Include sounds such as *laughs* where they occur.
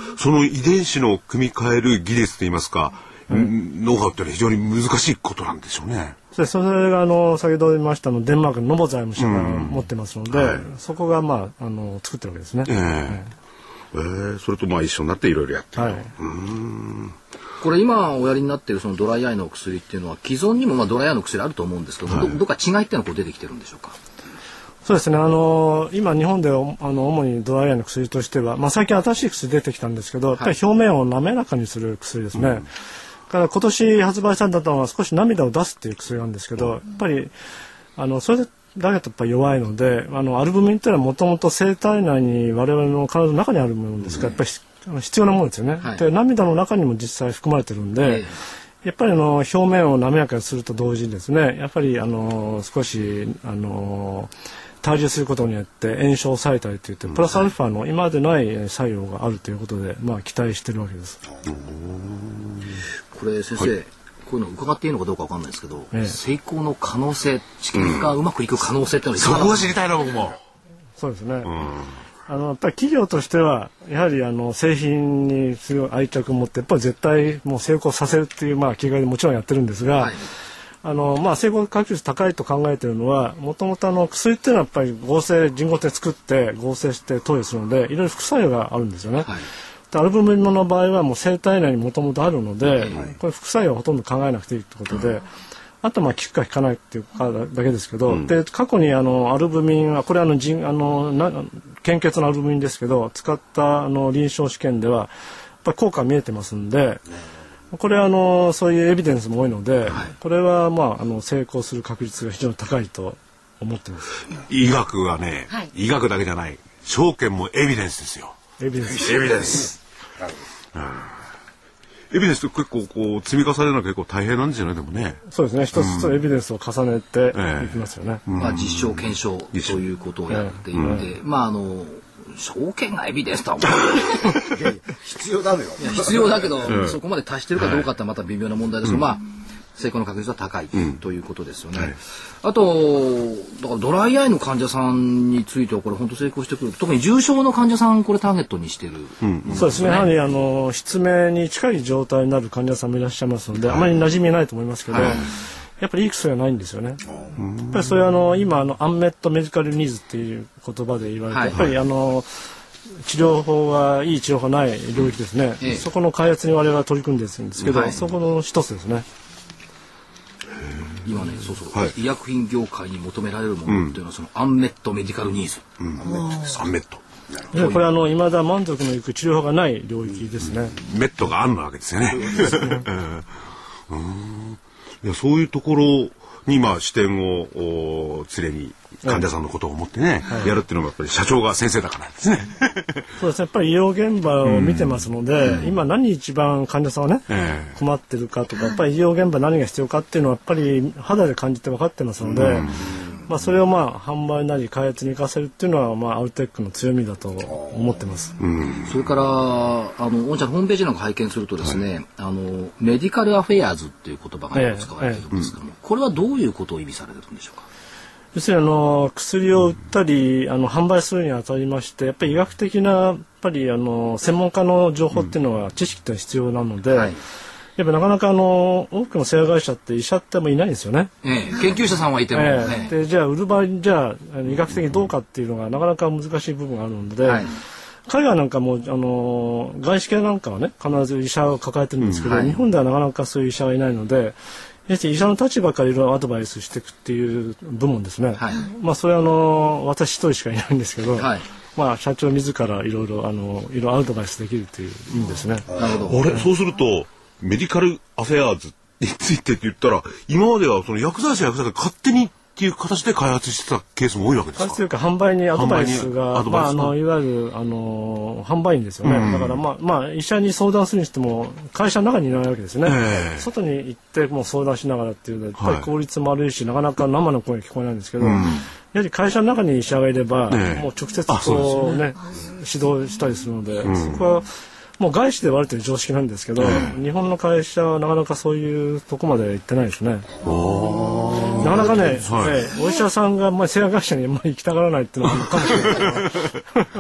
その遺伝子の組み替える技術といいますか、んノウハウっていうのは非常に難しいことなんでしょうね。それそれがあの先ほど言いましたあのデンマークのノボザイム社が持ってますので、はいそこが、まあ、あの作ってるわけですね。ええええそれとまあ一緒になっていろいろやってる。はいこれ今おやりになってるそのドライアイのお薬っていうのは既存にもまあドライアイのお薬あると思うんですけど、どどっか違いっていうのはこう出てきてるんでしょうかそうですね、あの今、日本でおあの主にドライアイの薬としては、まあ、最近新しい薬出てきたんですけど、やっぱり表面を滑らかにする薬ですね。だから今年発売されたのは少し涙を出すっていう薬なんですけど、やっぱりあのそれだけだとやっぱり弱いのであのアルブミンっていうのはもともと生体内に我々の体の中にあるものですから、やっぱりしあの必要なものですよね、はいで涙の中にも実際含まれてるんで、えやっぱりあの表面を滑らかにすると同時にですねやっぱりあの少しあの体重することによって炎症を抑えたりといってプラスアルファの今までないえー作用があるということで、まあ、期待してるわけです。これ先生、こういうの伺っていいのかどうかわかんないですけど、ええ成功の可能性治験がうまくいく可能性ってのはいかそがなんでこはす知りたいな僕も。そうですね、あのやっぱり企業としてはやはりあの製品にすごい愛着を持ってやっぱり絶対もう成功させるっていう、まあ、気概でもちろんやってるんですが、はいあのまあ、成功確率高いと考えてるのはもともとあの薬っていうのはやっぱり合成人工体作って合成して投与するのでいろいろ副作用があるんですよね。はいでアルブミンの場合はもう生体内にもともとあるので、これ副作用はほとんど考えなくていいってことで、あとはまあ効くか効かないっていうかだけですけど、で過去にあのアルブミンはこれはあの人あのな献血のアルブミンですけど使ったあの臨床試験ではやっぱり効果見えてますんで。これはあのそういうエビデンスも多いので、これはまああの成功する確率が非常に高いと思ってます。医学はね、はい医学だけじゃない、証券もエビデンスですよ。エビデン *laughs* ス。エビデンス。うんエビデンスって結構こう積み重ねるのは結構大変なんじゃないでもね。そうですね。一つずつエビデンスを重ねていきますよね。まあ、実証検証ということをやっていて、まああの証券がエビデンスとは思ういやいや必要なのよ。必要だけど、そこまで達してるかどうかってまた微妙な問題ですけど、まあ成功の確率は高いということですよね。あとだからドライアイの患者さんについてはこれ本当成功してくる特に重症の患者さんこれターゲットにしてる、そうですね。やはりあの失明に近い状態になる患者さんもいらっしゃいますので、あまり馴染みないと思いますけど、やっぱりいい薬はないんですよね。やっぱりそれはあの今あのアンメットメディカルニーズっていう言葉で言われて、はいやっぱりあの治療法はいい治療法ない領域ですね、ええそこの開発に我々は取り組んでるんですけど、はいそこの一つですね。今ねそうそう、はい医薬品業界に求められるものっていうのはそのアンメットメディカルニーズ、サンメット。いやこれあの未だ満足のいく治療法がない領域ですね。メットがあんなわけですよね。うんいやそういうところにまあ視点をお連れに患者さんのことを思ってね、やるっていうのもやっぱり社長が先生だからですね。そうですね。やっぱり医療現場を見てますので、今何一番患者さんはね、ええ困ってるかとか、やっぱり医療現場何が必要かっていうのはやっぱり肌で感じて分かってますので、まあそれをまあ販売なり開発に活かせるっていうのはまあアルテックの強みだと思ってます。それからあの御社のホームページなんか拝見するとですね、あのメディカルアフェアーズっていう言葉がよく使われてるんですけども、これはどういうことを意味されてるんでしょうか要するにあの薬を売ったり、あの販売するにあたりましてやっぱり医学的なやっぱりあの専門家の情報っていうのは知識っていうのは必要なので、はいやっぱなかなかあの多くの製薬会社って医者ってもいないんですよね。ええ、研究者さんはいてもえねえ、でじゃあ売る場合にじゃああの医学的にどうかっていうのがなかなか難しい部分があるので、はい海外なんかもあの外資系なんかはね必ず医者を抱えてるんですけど、うんはい日本ではなかなかそういう医者はいないので。要するに医者の立場からいろいろアドバイスしていくっていう部門ですね、はいまあそれはあの私一人しかいないんですけど、はいまあ社長自らいろいろあのいろいろアドバイスできるという意味ですね、なるほどあれそうするとメディカルアフェアーズについてって言ったら今まではその薬剤師は薬剤師が勝手にっていう形で開発してたケースも多いわけです開発とかいうか販売にアドバイス販売にがアドまバイスあ、あのいわゆるあの販売員ですよね、だから、まあまあ、医者に相談するにしても会社の中にいないわけですね、ええ外に行ってもう相談しながらっていうのはやっぱりはい効率も悪いし、なかなか生の声が聞こえないんですけど、やはり会社の中に医者がいれば、ええもう直接あそうですこう、ね、指導したりするので、そこはもう外資で割れてる常識なんですけど、日本の会社はなかなかそういうとこまで行ってないですね。なかなかね、ええお医者さんが、まあ、製薬会社にあんまり行きたがらないっていうのはあるかもしれない。